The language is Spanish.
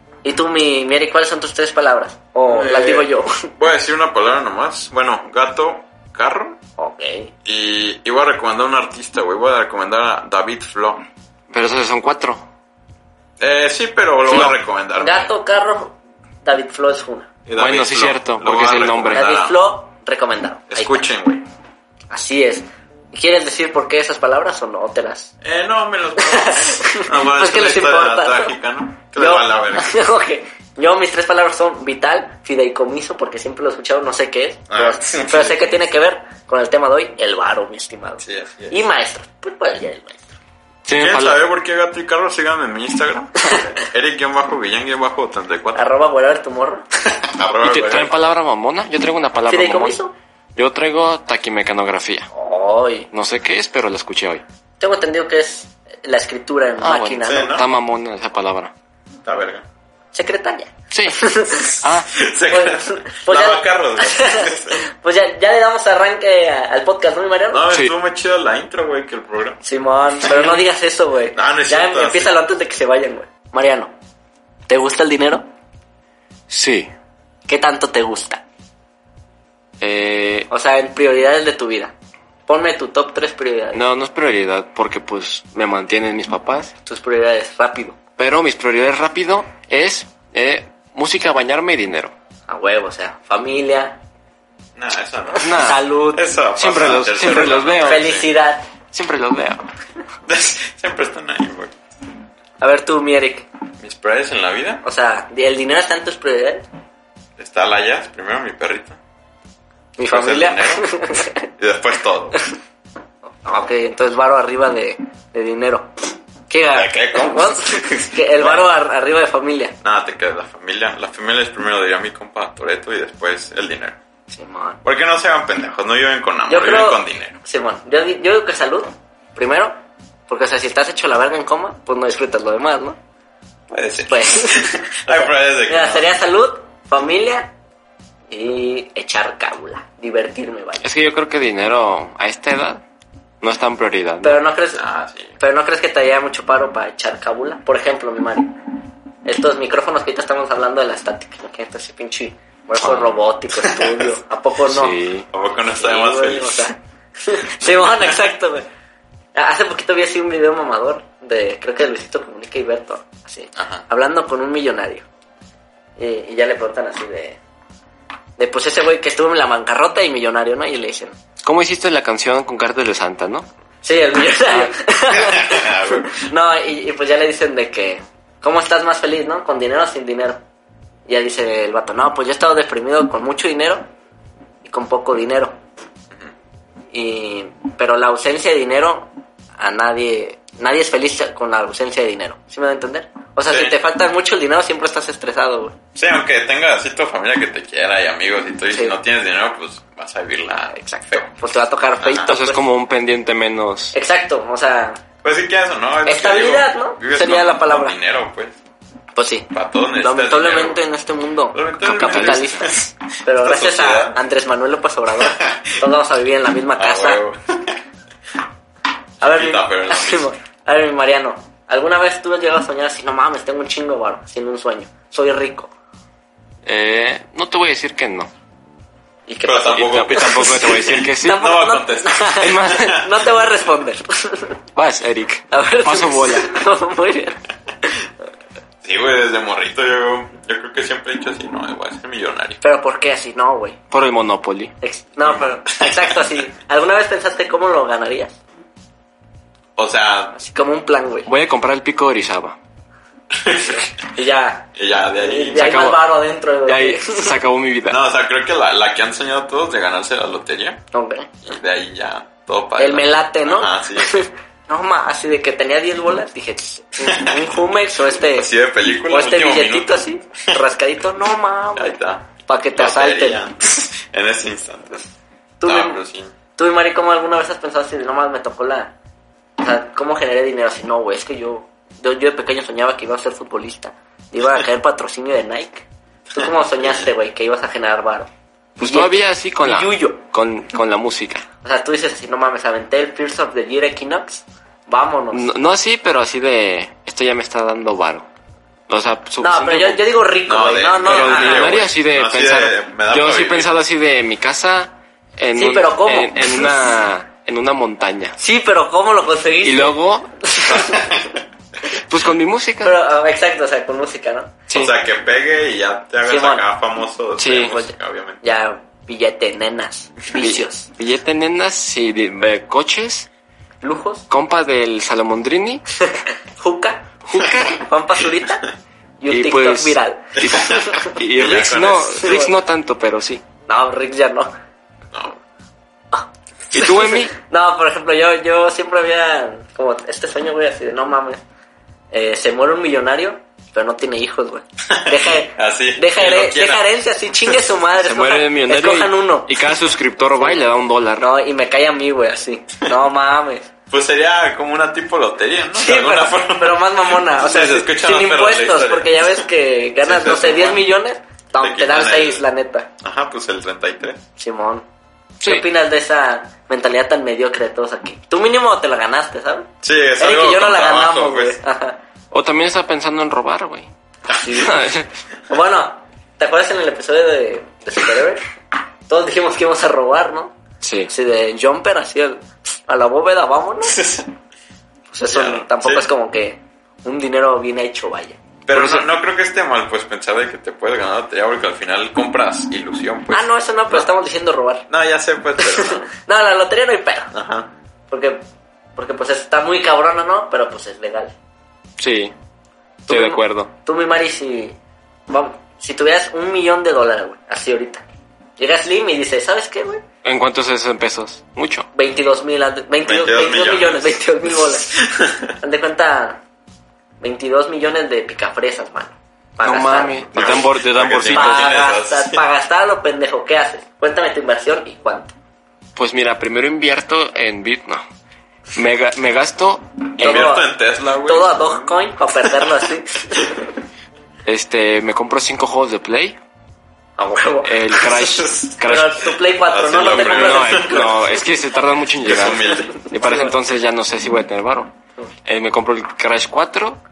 Y tú, mi, mi Eric, ¿cuáles son tus tres palabras? O Eh, las digo yo. Voy a decir una palabra nomás. Bueno, gato, carro. ok. Y, y voy a recomendar a un artista, güey. Voy a recomendar a David Flo. Pero esos son cuatro. Eh, sí, pero lo voy Flo. a recomendar. Gato, carro, David Flo es una. Y David Bueno, sí, cierto, lo porque voy a es el nombre. recomendar David a- Flo, recomendado. Ahí está. Escuchen, güey. Así es. ¿Quieres decir por qué esas palabras o no te las Eh, no, me los voy a... No, bueno, Pues, ¿qué es una les historia importa? trágica, ¿no? Que les va a la verga. Ok. Yo, mis tres palabras son vital, fideicomiso, porque siempre lo he escuchado, no sé qué es, Ah, pero, sí. pero sé que tiene que ver con el tema de hoy, el varo, mi estimado. Sí, así es. Y maestro, pues pues ya el maestro. Sí, ¿Quieren pala- saber por qué gato y carro? Síganme en mi Instagram. Eric-Guillén-84. Arroba whatever tu morro. Arroba, ¿Y te güey. traen palabra mamona? Yo traigo una palabra ¿Fideicomiso? mamona. Yo traigo taquimecanografía. Ay, No sé qué es, pero la escuché hoy. tengo entendido que es la escritura en Ah, máquina, bueno, sí, ¿no? ¿no? Está mamona esa palabra. La verga. Secretaria. Sí. Ah, Pues- pues ya- Lava carros, güey. Pues ya, ya le damos arranque a- al podcast, ¿no, mi Mariano? No, Sí. estuvo más chida la intro, güey, que el programa. Simón, pero no digas eso, güey. Ah, No, no es ya cierto, empiézalo antes de que se vayan, güey. Mariano, ¿te gusta el dinero? sí. ¿Qué tanto te gusta? Eh, O sea, en prioridades de tu vida. Ponme tu top 3 prioridades. no, no es prioridad porque pues me mantienen mis papás. Tus prioridades, rápido. Pero mis prioridades rápido es eh, música, bañarme y dinero. A huevo, o sea, familia, No, eso no. Nah, salud, Eso pasa Siempre en los- tercer siempre lugar. los veo. felicidad. Siempre los veo. Siempre están ahí, güey. A ver tú, mi Eric. Mis prioridades en la vida. O sea, ¿el dinero está en tus prioridades? Está la jazz, primero mi perrito. ¿Mi Pues el familia? Y después todo. Ah, ok, entonces varo arriba de, de dinero. ¿Qué? ¿Qué? ¿Cómo? Que el varo ar- arriba de familia. Nada, te quedas la familia. La familia es primero, diría mi compa Toreto, y después el dinero. Simón. Porque no se hagan pendejos, no viven con amor, Yo viven creo. con dinero. Simón, yo, di- yo digo que salud, primero. Porque, o sea, si estás hecho la verga en coma, pues no disfrutas lo demás, ¿no? Puede ser. Pues. Hay probabilidades de que Mira, no. sería salud, familia y echar cábula. Divertirme, vaya. Es que yo creo que dinero a esta edad no es tan prioridad. ¿no? Pero no crees, Ah, sí. pero no crees que te haya mucho paro para echar cábula. Por ejemplo, mi Mario. Estos micrófonos que ahorita estamos hablando de la estática. Imagínate ese pinche marco Ah. robótico, estudio. ¿A poco no? Sí. Tampoco no Sí, está de más güey, feliz. o sea, sí, bueno, exacto, güey. Hace poquito vi así un video mamador de, creo que de Luisito Comunica y Berto, así, Ajá. hablando con un millonario. Y, y ya le preguntan así de, de pues ese güey que estuvo en la bancarrota y millonario, ¿no? Y le dicen, ¿Cómo hiciste la canción con Cartel de Santa, no? sí, el millonario. Ah, güey. no, y, y pues ya le dicen de que, ¿cómo estás más feliz, no? ¿Con dinero o sin dinero? Y ya dice el vato, no, pues yo he estado deprimido con mucho dinero y con poco dinero. Y, pero la ausencia de dinero, a nadie, nadie es feliz con la ausencia de dinero. ¿Sí me da a entender? O sea, Sí. si te falta mucho el dinero, siempre estás estresado, güey. Sí, aunque tengas así tu familia que te quiera y amigos y todo, y Sí. si no tienes dinero, pues vas a vivirla exacto. Pues te va a tocar feito. Entonces pues. es como un pendiente menos. Exacto, o sea, Pues si quieres o no. es lo que Estabilidad, digo, ¿no? vives Sería con- la palabra. con dinero, pues. pues sí. Para todos necesitas Lamentablemente dinero. en este mundo Lamentablemente. capitalistas. Pero Esta gracias sociedad. a Andrés Manuel López Obrador, todos vamos a vivir en la misma Ah, casa. huevo. A ver, mi, Chiquita, pero es lo Sí, mismo. mo- a ver, mi Mariano, ¿alguna vez tú has llegado a soñar así? No mames, tengo un chingo varo, sin un sueño. Soy rico. Eh, no te voy a decir que no. ¿Y qué Pero pasó? Y Tampoco. tamp- tampoco te voy a decir que sí. Tampoco- no va a contestar. Es más, no te voy a responder. vas, Eric. A ver, pues. Paso bola. Muy bien. Sí, güey, desde morrito yo, yo creo que siempre he dicho así, no, voy a ser millonario. Pero ¿por qué así? No, güey. Por el Monopoly. Ex- No, pero exacto así. ¿Alguna vez pensaste cómo lo ganarías? O sea, Así como un plan, güey. Voy a comprar el pico de Orizaba. Y ya. y ya de Y ahí... ya hay más acabó. varo adentro. Y güey. ahí se acabó mi vida. No, o sea, creo que la, la que han soñado todos de ganarse la lotería, Hombre. y de ahí ya todo para... El melate, ¿no? Ah, sí. no, ma, así de que tenía 10 bolas, dije, un, un Jumex o este, Así de película, o este último billetito minuto. así, rascadito, no, ma, Ahí está. para que te Lotería. asalten. En ese instante. Tú, no, mi- pero sí. Tú y Mari, ¿cómo alguna vez has pensado así de, no más me tocó la, o sea, cómo generé dinero? Así, no, güey, es que yo, yo, yo de pequeño soñaba que iba a ser futbolista, iba a caer patrocinio de Nike. ¿Tú cómo soñaste, güey, que ibas a generar varo? Pues Y- todavía así con y la, Yuyo. con, con la música. O sea, tú dices así, no mames, aventé el Pierce of the Year Equinox, vámonos. No, no así, pero así de... Esto ya me está dando varo. O sea, No, pero yo, yo digo rico, güey. de- No, no, pero ajá. de- millonario güey. Ah, así de No, así pensar. de- me yo da para sí he vivir. pensado así de mi casa en, Sí, pero ¿cómo? en, en una en una montaña. Sí, pero ¿cómo lo conseguiste? Y luego pues con mi música. Pero, ah, exacto, o sea, con música, ¿no? Sí. O sea, que pegue y ya te hagas Simón. acá famoso. de Sí. pues música, obviamente. Ya, billete, nenas, vicios, Billete nenas y de- de coches, lujos, compa del Salomondrini, juca, Juca Juan Pazurita y un y TikTok pues viral. y- Y, Ya Rix con no, eso. Rix no tanto, pero sí. No, Rick ya no. No. ¿Y tú, Emi? No, por ejemplo, yo, yo siempre había como este sueño, güey, así de no mames. Eh, se muere un millonario, pero no tiene hijos, güey. Deja, Así, deja, que lo here- quiera. deja herencia, así chingue su madre. Se muere escojan- el millonario Escojan uno. y, y cada suscriptor va y le da un dólar. No, y me cae a mí, güey, así. No mames. Pues sería como una tipo lotería, ¿no? Sí, de alguna pero, forma. pero más mamona. O sea, Sí, se sin- escucha sin más perro la impuestos, historia. porque ya ves que ganas, Sí, no sí, sé, sí, 10 sí. millones, tam, Te te dan quitan 6, el- la neta. Ajá, pues el 33. Simón. Sí. ¿Qué opinas de esa mentalidad tan mediocre de todos aquí? Tú mínimo te la ganaste, ¿sabes? Sí, es Eric algo y yo no con la trabajo, ganamos, güey. pues. Ajá. O también está pensando en robar, güey. Sí. bueno, ¿te acuerdas en el episodio de, de Superhéroe? Todos dijimos que íbamos a robar, ¿no? Sí. Así de jumper, así el- a la bóveda, vámonos. Pues eso Ya, tampoco sí. es como que un dinero bien hecho, vaya. Pero Por eso- no, no creo que esté mal, pues, pensar de que te puedes ganar la lotería porque al final compras ilusión, pues. ah, no, eso no, pero estamos diciendo robar. No, ya sé, pues, pero No, la lotería no hay pedo. no. Ajá. Porque, porque pues está muy cabrona, ¿no? Pero pues es legal. Sí, Tú, estoy de mi- acuerdo. Tú, mi Mari, si, vamos, si tuvieras un millón de dólares, güey, así ahorita. Llega Slim y dice, ¿sabes qué, güey? ¿En cuánto es eso en pesos? Mucho. 22 mil, haz de- 22, 22 22 millones, millones. 22 mil bolas. Haz de cuenta, 22 millones de picafresas, mano. Pa' no gastar. mames, de, tambor, de Porque tamborcito. sí. Para tienes gastar, dos. pa' gastar a lo pendejo, ¿qué haces? Cuéntame tu inversión y cuánto. Pues mira, primero invierto en Bitno. Me, ga- me gasto Invierto Todo- en Tesla, güey. Todo a Dogecoin para perderlo así. Este, me compro cinco juegos de Play. a huevo. El Crash. Crash Pero tu Play 4 no Así lo lo te primero, compras. eh. no, no, es que se tardan mucho en Que es llegar. humilde. Y para ese entonces ya no sé si voy a tener varo. Eh, me compro el Crash 4.